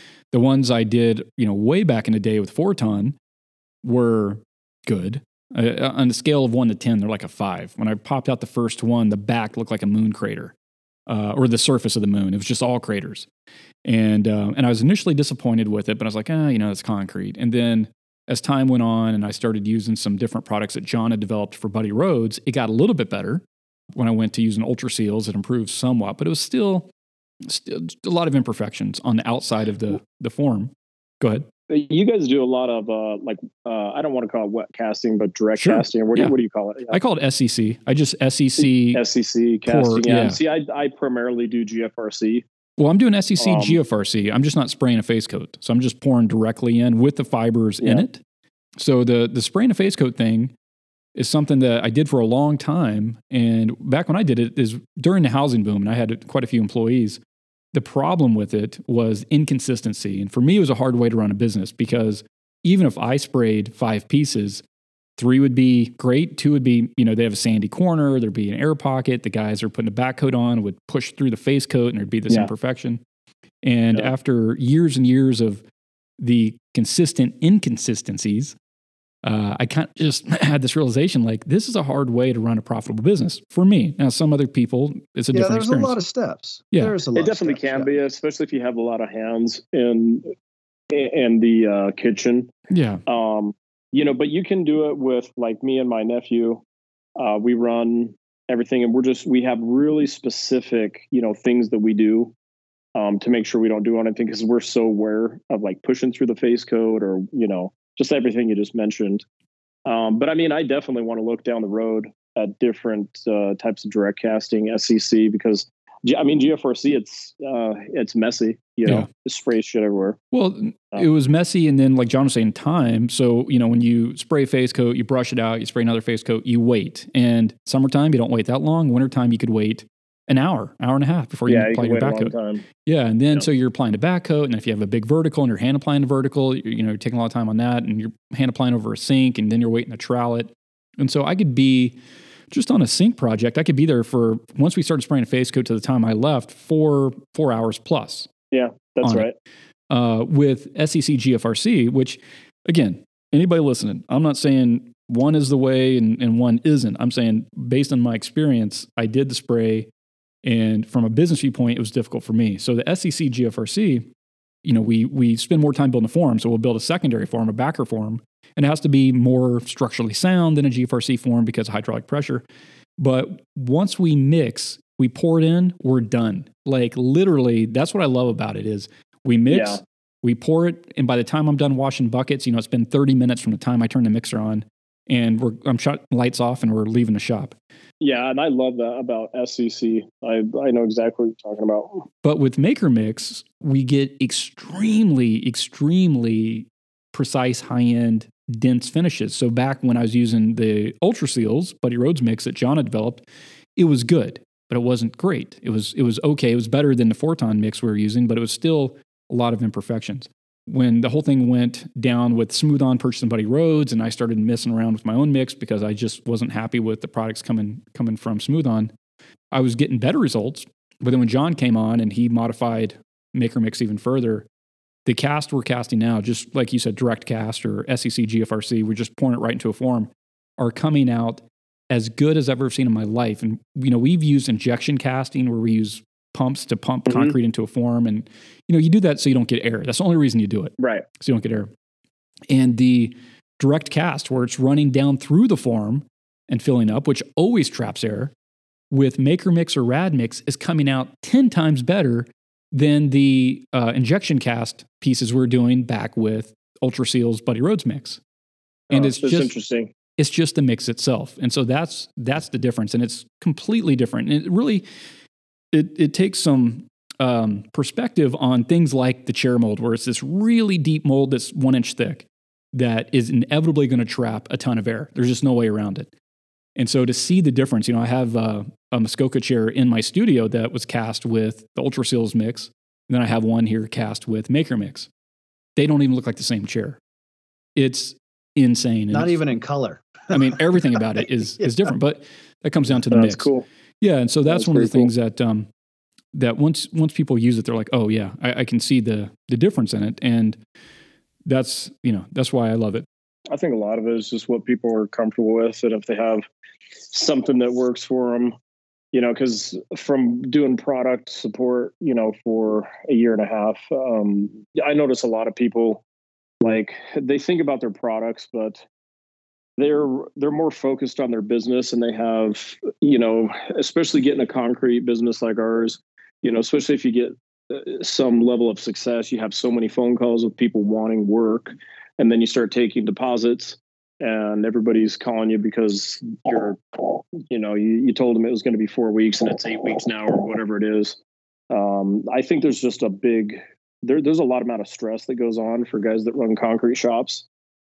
the ones I did, you know, way back in the day with Forton were good. Uh, uh, on the scale of one to 10, they're like a five. When I popped out the first one, the back looked like a moon crater uh, or the surface of the moon. It was just all craters. And, uh, and I was initially disappointed with it, but I was like, ah, you know, it's concrete. And then as time went on and I started using some different products that John had developed for Buddy Rhodes, it got a little bit better. when I went to using Ultra Seals, it improved somewhat, but it was still, still a lot of imperfections on the outside of the the form. Go ahead. You guys do a lot of uh, like uh, I don't want to call it wet casting, but direct sure. casting. What, yeah. do, what do you call it? Yeah. I call it SCC. I just SCC SCC casting. Yeah. yeah. See, I I primarily do GFRC. Well, I'm doing SCC um, GFRC. I'm just not spraying a face coat, so I'm just pouring directly in with the fibers yeah. in it. So the the spraying a face coat thing is something that I did for a long time. And back when I did it is during the housing boom, and I had quite a few employees. The problem with it was inconsistency. And for me, it was a hard way to run a business because even if I sprayed five pieces, three would be great. Two would be, you know, they have a sandy corner, there'd be an air pocket. The guys are putting a back coat on, would push through the face coat, and there'd be this yeah. imperfection. And yeah. after years and years of the consistent inconsistencies, uh, I kind of just had this realization like this is a hard way to run a profitable business for me. Now, some other people, it's a yeah, different there's experience. a lot of steps. Yeah, there's a lot it definitely steps, can yeah. be, especially if you have a lot of hands in in the uh, kitchen. Yeah. Um, you know, but you can do it with like me and my nephew. Uh, we run everything, and we're just we have really specific, you know, things that we do um, to make sure we don't do anything because we're so aware of like pushing through the face code or you know just everything you just mentioned. Um, but I mean, I definitely want to look down the road at different uh, types of direct casting, SCC, because I mean, GFRC, it's uh, it's messy. You know, yeah. it sprays shit everywhere. Well, um, it was messy, and then like John was saying, time. So you know, when you spray face coat, you brush it out, you spray another face coat, you wait. And summertime, you don't wait that long. Wintertime, you could wait an hour, hour and a half before you yeah, apply you your back coat. Time. Yeah, and then so you're applying a back coat, and if you have a big vertical and you're hand applying a vertical, you're, you know, you're taking a lot of time on that, and you're hand applying over a sink, and then you're waiting to trowel it. And so I could be just on a sink project. I could be there for once we started spraying a face coat to the time I left, four four hours plus. Yeah, that's right. Uh, with SCC GFRC, which again, anybody listening, I'm not saying one is the way and, and one isn't. I'm saying based on my experience, I did the spray and from a business viewpoint, it was difficult for me. So the SCC GFRC, you know, we we spend more time building a form, so we'll build a secondary form, a backer form, and it has to be more structurally sound than a GFRC form because of hydraulic pressure. But once we mix, we pour it in, we're done. Like literally, that's what I love about it is we mix, yeah. we pour it, and by the time I'm done washing buckets, you know, it's been 30 minutes from the time I turn the mixer on, and we're I'm shut lights off and we're leaving the shop. Yeah, and I love that about SCC. I I know exactly what you're talking about. But with Maker Mix, we get extremely, extremely precise, high end, dense finishes. So back when I was using the Ultra Seals, Buddy Rhodes mix that John had developed, it was good, but it wasn't great. It was it was okay. It was better than the Forton mix we were using, but it was still a lot of imperfections when the whole thing went down with Smooth On purchasing Buddy Rhodes, and I started messing around with my own mix because I just wasn't happy with the products coming coming from Smooth On, I was getting better results. But then when John came on and he modified Maker Mix even further, the cast we're casting now, just like you said, direct cast or SCC GFRC, we're just pouring it right into a form, are coming out as good as I've ever seen in my life. And you know, we've used injection casting where we use pumps to pump mm-hmm. concrete into a form. And, you know, you do that so you don't get air. That's the only reason you do it. Right. So you don't get air. And the direct cast, where it's running down through the form and filling up, which always traps air, with Maker Mix or Rad Mix is coming out 10 times better than the uh, injection cast pieces we're doing back with Ultra Seals Buddy Rhodes mix. And oh, it's just interesting. It's just the mix itself. And so that's that's the difference. And it's completely different. And it really it, it takes some um, perspective on things like the chair mold, where it's this really deep mold that's one inch thick that is inevitably going to trap a ton of air. There's just no way around it. And so to see the difference, you know, I have uh, a Muskoka chair in my studio that was cast with the Ultra Seals mix. And then I have one here cast with Maker Mix. They don't even look like the same chair. It's insane. Not even in color. I mean, everything about it is yeah. is different, but that comes down to the that's mix. cool. Yeah, and so that's, that's one of the things cool. that um, that once once people use it, they're like, oh yeah, I, I, can see the the difference in it, and that's you know that's why I love it. I think a lot of it is just what people are comfortable with, and if they have something that works for them, you know, because from doing product support, you know, for a year and a half, um, I notice a lot of people like they think about their products, but they're they're more focused on their business and they have you know especially getting a concrete business like ours you know especially if you get uh, some level of success you have so many phone calls with people wanting work and then you start taking deposits and everybody's calling you because you're you know you, you told them it was going to be four weeks and it's eight weeks now or whatever it is um, i think there's just a big there, there's a lot amount of stress that goes on for guys that run concrete shops